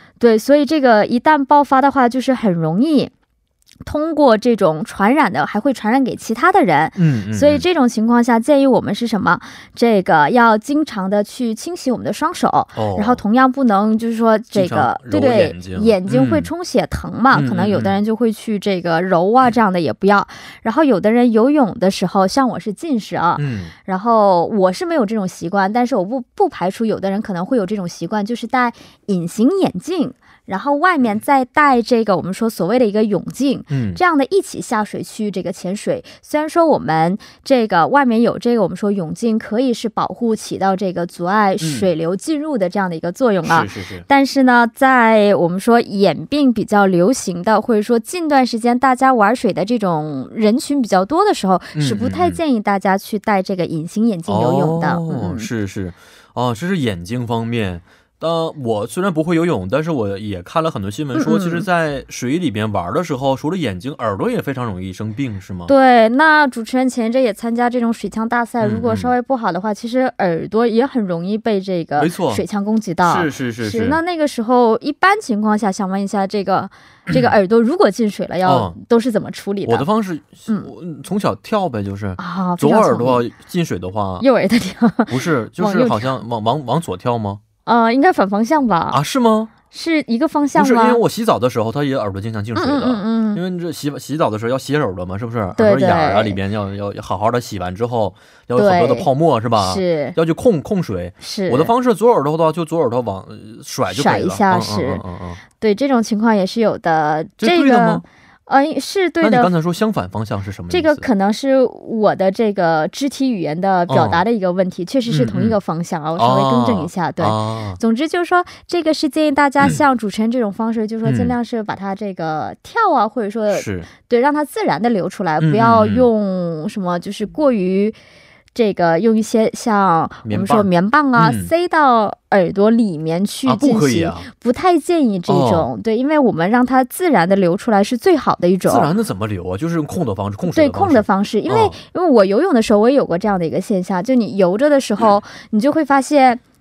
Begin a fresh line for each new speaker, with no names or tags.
对，所以这个一旦爆发的话，就是很容易通过这种传染的，还会传染给其他的人。
嗯嗯，
所以
嗯
这种情况下，建议我们是什么？这个要经常的去清洗我们的双手，
哦，
然后同样不能就是说这
经常
个，对
揉
对
眼睛，
眼睛会
嗯
充血疼嘛、
嗯
可能有的
嗯
人就会去这个揉啊这样的也不要。然后有的人游泳的时候，像我是近视啊，
嗯，
然后我是没有这种习惯，但是我不不排除有的人可能会有这种习惯，就是戴隐形眼镜，然后外面再戴这个我们说所谓的一个泳镜。
嗯
这样的一起下水去这个潜水，虽然说我们这个外面有这个我们说泳镜可以是保护起到这个阻碍水流进入的这样的一个作用啊，
是是是，
但是呢，在我们说眼病比较流行的，或者说近段时间大家玩水的这种人群比较多的时候，
嗯
是不太建议大家去戴这个隐形眼镜游泳的。
哦，
嗯，
是是，哦，这是眼睛方面。呃，我虽然不会游泳，但是我也看了很多新闻
嗯
说，
嗯
其实，在水里边玩的时候，除了眼睛，耳朵也非常容易生病，是吗？
对，那主持人前一阵也参加这种水枪大赛，
嗯
如果稍微不好的话，其实耳朵也很容易被这个
没错
水枪攻击到。
是是是
那那个时候一般情况下，想问一下这 个这个耳朵如果进水了要，
嗯
都是怎么处理的？
我的方式，
嗯
我从小跳呗，就是
啊，非
左
常
耳
聪
朵
明、
进水的话，
右耳的跳，
不是，就
往
是
右
好像往往往左跳吗？
呃，应该反方向吧？
啊，是吗？
是一个方向
不是，因
吗
为？我洗澡的时候，他也耳朵经常进
嗯
水
嗯
的。
嗯嗯，
因为这洗洗澡的时候要洗耳朵嘛，是不是？耳
对
朵眼儿啊，
对
里边要要要好好的洗完之后，要有很多的
对
泡沫是吧？
是
要去控控水。
是。
我的方式左耳朵的话，就左耳朵往呃甩就可以
甩
了。
一下
嗯
是
嗯嗯嗯嗯
对这种情况也是有的。
这是对的
个
吗，
呃，是对
那你
的
刚才说相反方向是什么意思？
这个可能是我的这个肢体语言的
哦
表达的一个问题，确实
嗯
是同一个方向啊，我稍微更正一下，对。
啊，
总之就是说，这个是建议大家像主持人这种方式，就是说
嗯
尽量是把它这个跳啊，或者说
是
对让它自然的流出来，
嗯
不要用什么就是过于这个用一些像我
棉
们
棒
说棉棒啊
嗯
塞到耳朵里面去
啊，不
进
可以
行，
啊，哦
不太建议这种，对，因为我们让它自然的流出来是最好的一种。
自然的怎么流啊？就是用控的方式，控水
对
的方
控
式。
的方式，因为、
哦
因为我游泳的时候，我也有过这样的一个现象，就你游着的时候，你就会发现